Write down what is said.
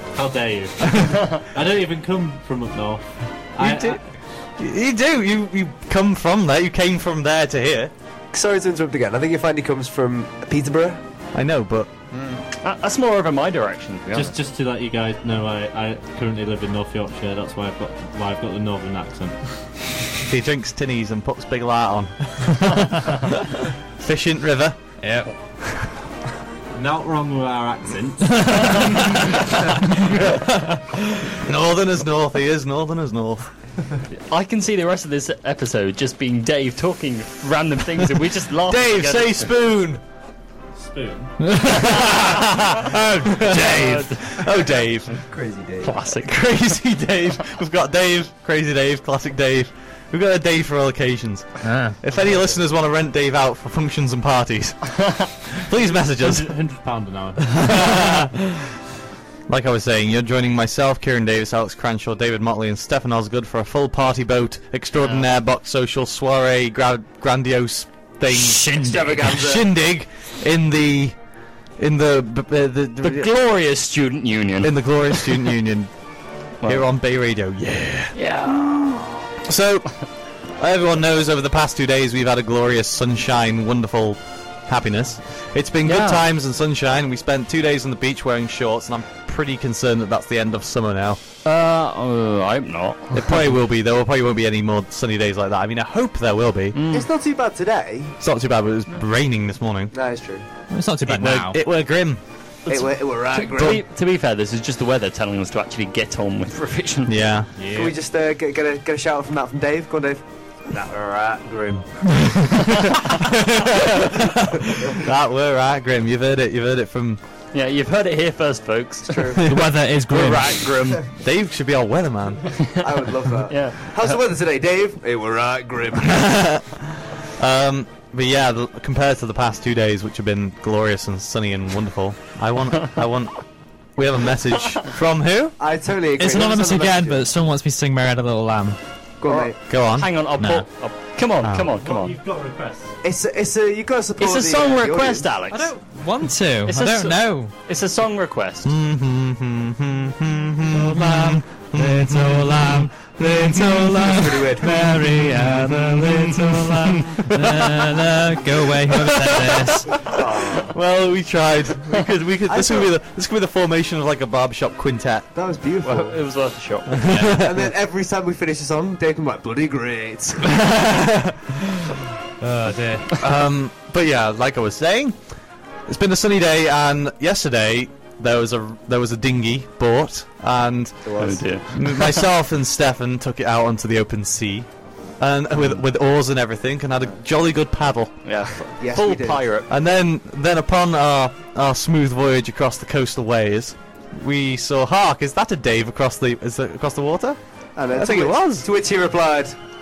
How dare you? I don't even come from up north. I, do- You do. You you come from there. You came from there to here. Sorry to interrupt again. I think your finally comes from Peterborough. I know, but That- That's more over my direction, to be I- honest. just, just to let you guys know, I, I currently live in North Yorkshire. That's why I've got why I've got the northern accent. he drinks tinnies and puts big light on. Fishing river. Yep. Not wrong with our accent. Northerners north. He is northerners north. I can see the rest of this episode just being Dave talking random things, and we just laugh. Dave, together. say spoon. Spoon. Oh, Dave. Oh, Dave. Crazy day. classic. Crazy Dave. We've got Dave. Crazy Dave. Classic Dave. We've got a Dave for all occasions. Ah. If any listeners want to rent Dave out for functions and parties, please message us. Hundred pound an hour. Like I was saying, you're joining myself, Kieran Davis, Alex Cranshaw, David Motley, and Stefan Osgood for a full party boat, extraordinaire box social soiree, gra- grandiose thing, shindig in the in the b- uh, the, The the- glorious student union. in the glorious student union here on Bay Radio. Yeah. So everyone knows over the past two days we've had a glorious sunshine, wonderful happiness. It's been Yeah. good times and sunshine. We spent two days on the beach wearing shorts, and I'm pretty concerned that that's the end of summer now. Uh, uh, I'm not. It probably will be. There will probably won't be any more sunny days like that. I mean, I hope there will be. It's not too bad today. It's not too bad, but it was raining this morning. No, it's true. It's not too bad It now. were, it were grim. It were, it were right. To be, to be fair, this is just the weather telling us to actually get on with revision. Yeah. Can we just uh, get, get a get a shout out from that from Dave? Go on, Dave. That were right grim. That were right grim. You've heard it. You've heard it from Yeah, you've heard it here first, folks. True. the weather is grim. right grim. Dave should be our weatherman. I would love that. Yeah. How's the weather today, Dave? It were right grim. Um, but yeah, the, compared to the past two days, which have been glorious and sunny and wonderful, I want. I want. We have a message from who? I totally agree. It's Let anonymous us have a again, message. but someone wants me to sing "Mary Had a Little Lamb." go on, mate. Go on. Hang on, I'll Nah. put. I'll- come on, come on, come Well, on. You've got requests. It's a, it's a you gotta support. It's a the, song uh, the request, audience. Alex. I don't want to. It's I a don't so- know. It's a song request. Mm. Little lamb, little lamb, little lamb, Pretty weird. Mary and the little lamb. Na, na, Go away, whoever said this. Well, we tried. We could. We could. I This could be thought- the. This could be the formation of like a barbershop quintet. That was beautiful. Well, it was worth a shot. and then every time we finish a song, Dave can be like bloody great. Oh dear. um, but yeah, like I was saying, it's been a sunny day, and yesterday there was a there was a dinghy bought, and oh dear. m- myself and Stefan took it out onto the open sea, and with with oars and everything, and had a jolly good paddle. Yeah. Yes, Full we did. pirate. And then then upon our our smooth voyage across the coastal ways. We saw hark. Is that a Dave across the is that across the water? And then I to think it which- was. To which he replied,